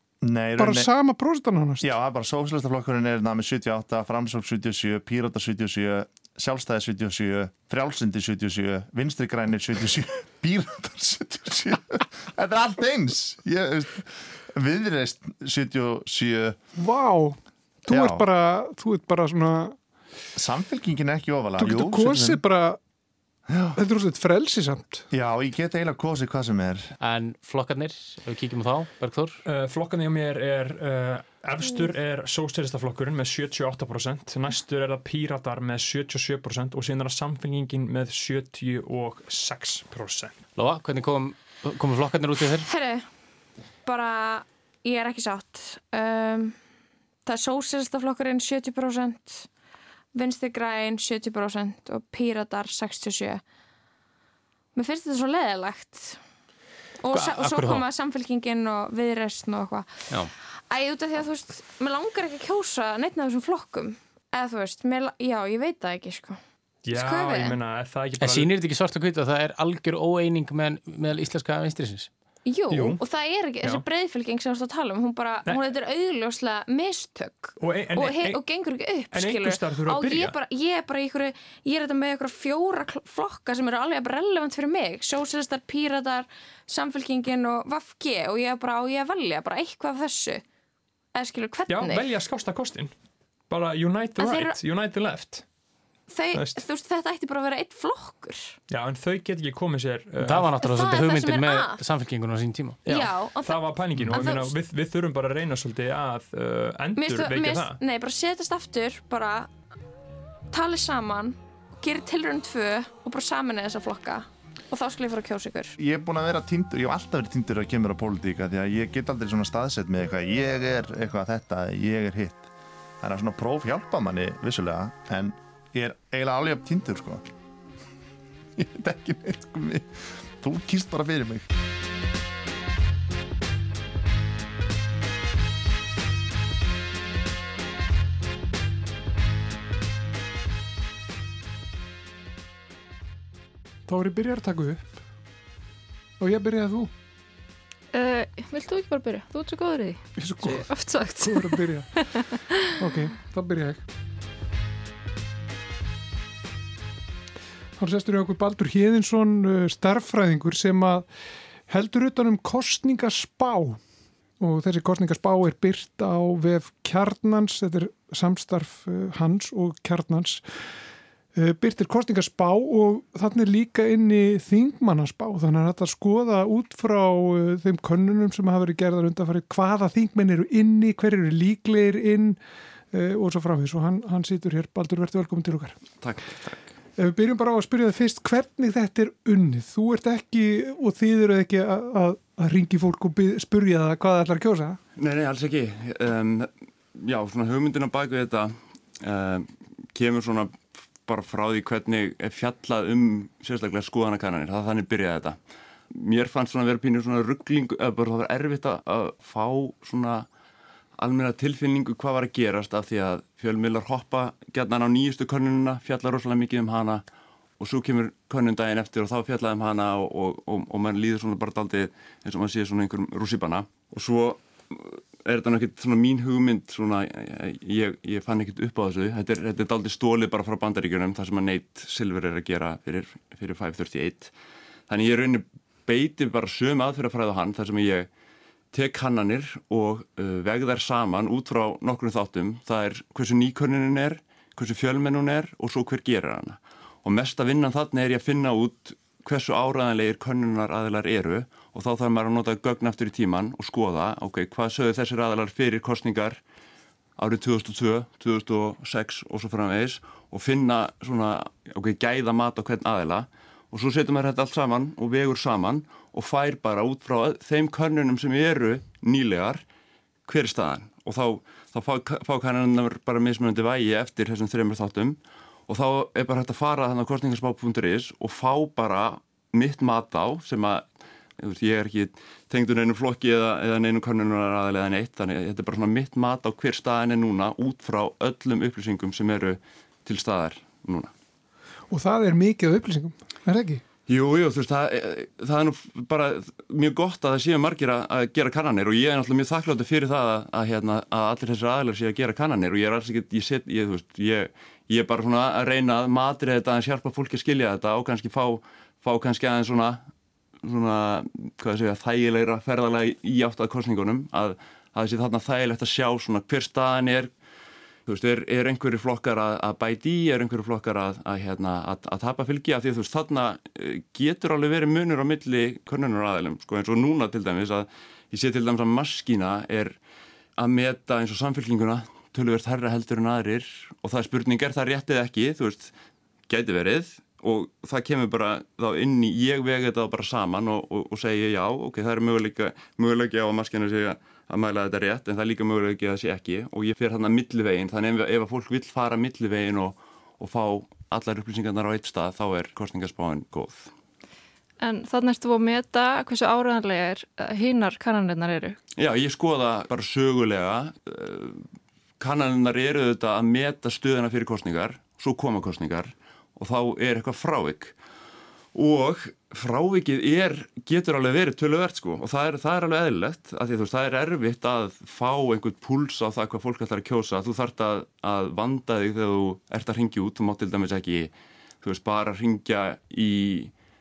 Nei, bara rauninni- sama prófistan hannast Já, bara sósélastaflokkurinn er með 78, Framsók 77, Pírata 77, Sjálfstæði 77, Frjálsindi 77, Vinstri grænir 77, Píratar 77. Þetta er allt eins. Viðreist 77. Vá, þú ert bara þú ert bara svona Samfélkingin er ekki ofalega. þú getur kosið bara þetta er úrslit frelsisamt Já, ég get eiginlega kosið hvað sem er. En flokkarnir, ef við kíkjum á þá, Bergþór? Uh, flokkan hjá mér er uh, efstur er sóstyristaflokkurinn með 78% næstur er það píratar með 77% og síðan er það samfélgingin með 76% Lóa, hvernig kom, komu flokkarnir út í þér? Herru, bara ég er ekki sátt. Um, það er sósélstaflokkurinn 70% vinstri græn 70% og píratar 67 mér finnst þetta svo leðilegt og, Hva- og svo koma samfélkingin og viðreistn og eitthvað. Já, Æ, út af því að þú veist, mér langar ekki að kjósa neitt af þessum flokkum. Eða þú veist, mér, já, ég veit það ekki sko. Já, Sko við? ég meina, er það ekki en bara sýnir þetta ekki svart og hvít að það er algjör óeining með, með íslenska vinstrisins? Jú, Jú. og það er ekki, þessi Já. breyðfylging sem þú ert að tala um, hún bara, Nei. hún er augljóslega mistök. Og, en, og, he, ein, og gengur ekki upp, skilur og ég, bara, ég er bara í ykkur, ég er þetta með ykkur fjóra flokka sem eru alveg relevant fyrir mig. Sósilistar, píratar, samfélkingin og VFG og ég er bara á ég að velja bara eitthvað af þessu. Eða skilur, Já, hvernig? velja skásta kostin bara unite the right, unite the left Þau, þú veist. þetta ætti bara að vera eitt flokkur Já, en þau get ekki komið sér uh, Það var náttúrulega Það er svolítið það hugmyndin er með að. samfélkingun á sín tíma Já, og það var pælingin og þú- við, við þurfum bara að reyna svolítið að uh, endur mér það Nei, bara setjast aftur bara talið saman gerir tilrönd tvö og bara saman þessa flokka og þá skulle ég fara að kjósa ykkur Ég er búin að vera tindur, ég hef alltaf verið tindur að kemur á pólitíka því að ég get aldrei svona staðsett með eitthvað, ég er eitthvað þetta, ég er hitt. Þannig að svona próf hjálpa manni vissulega, en ég er eiginlega alveg upp tindur sko. Ég veit ekki neitt sko mig. Þú kýrst bara fyrir mig. þá er ég byrjar að taka upp og ég byrjaði þú Uh, vilt þú ekki bara byrja? Þú ert svo góður í því. ég er svo Svo góð, oft sagt. þú er að byrja ok, þá byrja ég þá sestur ég okkur Baldur Hjeðinsson uh, starffræðingur sem að heldur utan um kostningaspá og þessi kostningaspá er byrt á vef kjarnans, þetta er samstarf uh, hans og kjarnans. Uh, byrtir kostningaspá og þannig er líka inni þingmannaspá. Þannig að þetta skoða út frá þeim könnunum sem hafa verið gerðar undanfæri hvaða þingmenn eru inni, hver eru líklegir inn og svo framvís og hann, hann situr hér, Baldur, verður velkomin til okkar. Takk, takk. Ef við byrjum bara á að spyrja það fyrst hvernig þetta er unnið, þú ert ekki og þið eru ekki að, að, að ringi fólk og byrja, spyrja það hvað það ætlar að kjósa Nei, nei, alls ekki. Um, já, svona hugmyndina bak við þetta um, kemur svona bara frá því hvernig er fjallað um sérstaklega skoðanakannanir. Það þannig byrjaði þetta. Mér fannst svona að vera pínur svona ruggling, eða bara það var erfitt að fá svona almenna tilfinningu hvað var að gerast af því að fjölmiðlar hoppa gætnan á nýjustu könnununa, fjalla rosalega mikið um hana og svo kemur könnun daginn eftir og þá fjallaði um hana og, og, og, og mann líður svona bara daldið eins og maður sé svona einhverjum rússipanna. Og svo er þetta náttúrulega svona mín hugmynd svona, ég, ég fann ekkert upp á þessu. Þetta er, þetta er daldið stólið bara frá bandaríkjunum það sem að Nate Silver er að gera fyrir, fyrir 531 þannig ég raunir beiti bara sömu aðferðafræð á hann þar sem ég tek kannanir og uh, veg þær saman út frá nokkrum þáttum. Það er hversu nýkönnunin er hversu fjölmenn hún er og svo hver gerir hana. Og mesta vinnan þarna er ég að finna út hversu áræðanlegir könnunar aðilar eru og þá þarf maður að nota gögn aftur í tíman og skoða, ok, hvað sögðu þessir aðilar fyrir kostningar árið 2002, 2006 og svo framvegis og finna svona, ok, gæða mat á hvern aðila. og svo setjum maður þetta allt saman og vegur saman og fær bara út frá þeim könnunum sem eru nýlegar hver er staðan og þá, þá fá, fá kannanar bara mismunandi vægi eftir þessum þreymur þáttum og þá er bara hægt að fara þannig á kostningarspá.is og fá bara mitt mat á sem að ég er ekki tengdur neinu flokki eða, eða neinu konunar aðalega neitt, þannig þetta er bara svona mitt mat á hver staðin er núna út frá öllum upplýsingum sem eru til staðar núna. Og það er mikið upplýsingum, er það ekki? Jú, jú, þú veist, það, það er nú bara mjög gott að það séu margir að, að gera kannanir og ég er náttúrulega mjög þakkláttu fyrir það að, að, hérna, að allir þessar aðlar séu að gera kannanir og ég er alls ekki, ég set, ég, þú veist, ég, ég er bara svona að reyna að matrið þetta að hjálpa fólki að skilja þetta og kannski fá, fá kannski aðeins svona, svona, hvað segja, þægilegra ferðalega í átt að kostningunum að það sé þarna þægilegt að sjá svona hver staðan er Þú veist, er, er einhverju flokkar að, að bæti í, er einhverju flokkar að, að, hérna, að tapa fylgi? Af því að þú veist, þarna eh, getur alveg verið munur á milli körnunar aðeilum, sko eins og núna til dæmis að ég sé til dæmis að maskína er að meta eins og samfélkinguna tölverst herra heldur en aðrir og það er spurning, er það réttið ekki, þú veist, gæti verið og það kemur bara þá inn í, ég vegi þetta bara saman og, og, og segja já, ok, það er möguleika, möguleika á að maskína segja að mæla þetta rétt en það er líka mögulega ekki að það sé ekki og ég fer hérna millivegin þannig ef, ef að fólk vil fara millivegin og, og fá allar upplýsingarnar á eitt stað þá er kostningarspáin góð. En þannig erstu að meta hversu áræðanlega er hinnar eh, kannanirnar eru? Já, ég skoða bara sögulega eh, kannanirnar eru þetta að meta stöðuna fyrir kostningar, svo koma kostningar og þá er eitthvað frávik. Og frávikið er, getur alveg verið töluvert sko. Og það er, það er alveg eðlilegt af því að þú veist það er erfitt að fá einhvern púls á það hvað fólk ætlar að kjósa. Þú þart að, að vanda þig þegar þú ert að ringja út, þú mátt til dæmis ekki þú veist bara að ringja í